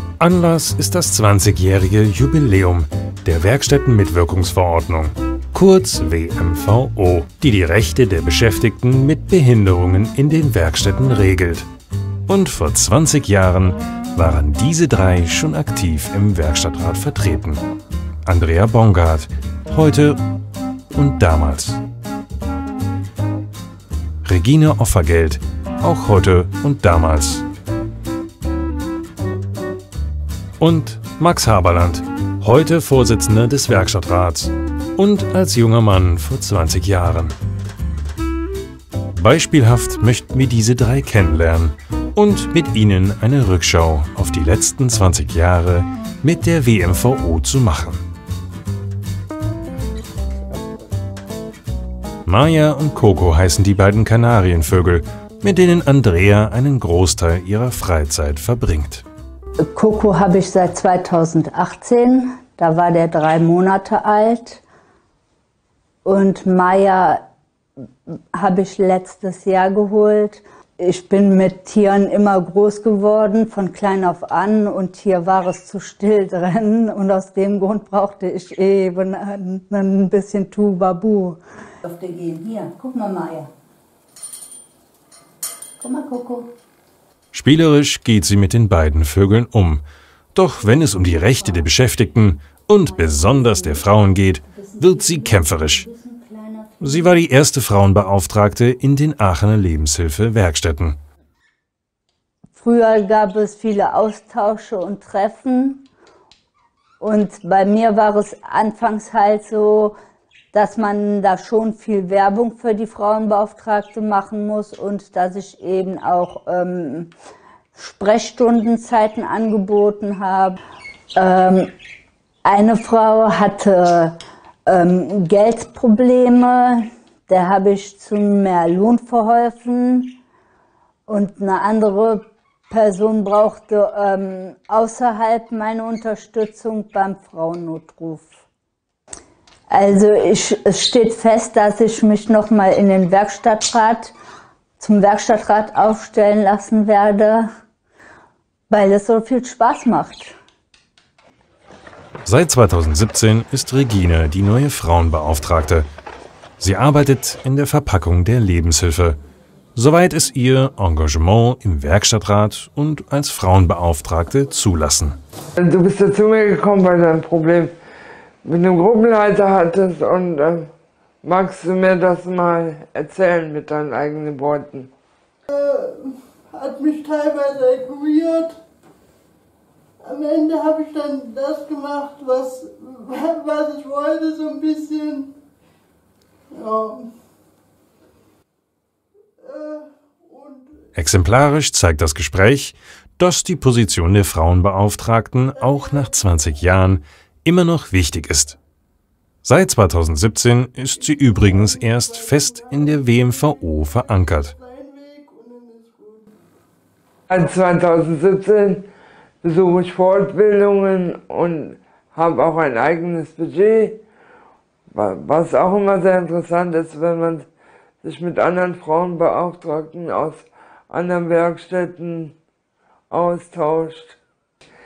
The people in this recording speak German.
Anlass ist das 20-jährige Jubiläum der Werkstättenmitwirkungsverordnung, kurz WMVO, die die Rechte der Beschäftigten mit Behinderungen in den Werkstätten regelt. Und vor 20 Jahren waren diese drei schon aktiv im Werkstattrat vertreten. Andrea Bongard, heute und damals. Regine Offergeld, auch heute und damals. Und Max Haberland, heute Vorsitzender des Werkstattrats und als junger Mann vor 20 Jahren. Beispielhaft möchten wir diese drei kennenlernen und mit ihnen eine Rückschau auf die letzten 20 Jahre mit der WMVO zu machen. Maya und Coco heißen die beiden Kanarienvögel, mit denen Andrea einen Großteil ihrer Freizeit verbringt. Coco habe ich seit 2018, da war der drei Monate alt. Und Maya habe ich letztes Jahr geholt. Ich bin mit Tieren immer groß geworden, von klein auf an. Und hier war es zu still drin. Und aus dem Grund brauchte ich eben ein bisschen Tubabu. Dürfte gehen. Hier, guck mal, Maya. Guck mal, Coco. Spielerisch geht sie mit den beiden Vögeln um. Doch wenn es um die Rechte der Beschäftigten und besonders der Frauen geht, wird sie kämpferisch. Sie war die erste Frauenbeauftragte in den Aachener Lebenshilfe Werkstätten. Früher gab es viele Austausche und Treffen. Und bei mir war es anfangs halt so, dass man da schon viel Werbung für die Frauenbeauftragte machen muss und dass ich eben auch ähm, Sprechstundenzeiten angeboten habe. Ähm, eine Frau hatte ähm, Geldprobleme, der habe ich zu mehr Lohn verholfen und eine andere Person brauchte ähm, außerhalb meine Unterstützung beim Frauennotruf. Also ich, es steht fest, dass ich mich nochmal in den Werkstattrat, zum Werkstattrat aufstellen lassen werde, weil es so viel Spaß macht. Seit 2017 ist Regine die neue Frauenbeauftragte. Sie arbeitet in der Verpackung der Lebenshilfe. Soweit es ihr Engagement im Werkstattrat und als Frauenbeauftragte zulassen. Du bist ja zu mir gekommen, weil du ein Problem mit einem Gruppenleiter hattest und äh, magst du mir das mal erzählen mit deinen eigenen Worten? Äh, hat mich teilweise ignoriert. Am Ende habe ich dann das gemacht, was, was ich wollte, so ein bisschen. Ja. Äh, Exemplarisch zeigt das Gespräch, dass die Position der Frauenbeauftragten auch nach 20 Jahren immer noch wichtig ist. Seit 2017 ist sie übrigens erst fest in der WMVO verankert. Seit 2017 besuche ich Fortbildungen und habe auch ein eigenes Budget, was auch immer sehr interessant ist, wenn man sich mit anderen Frauenbeauftragten aus anderen Werkstätten austauscht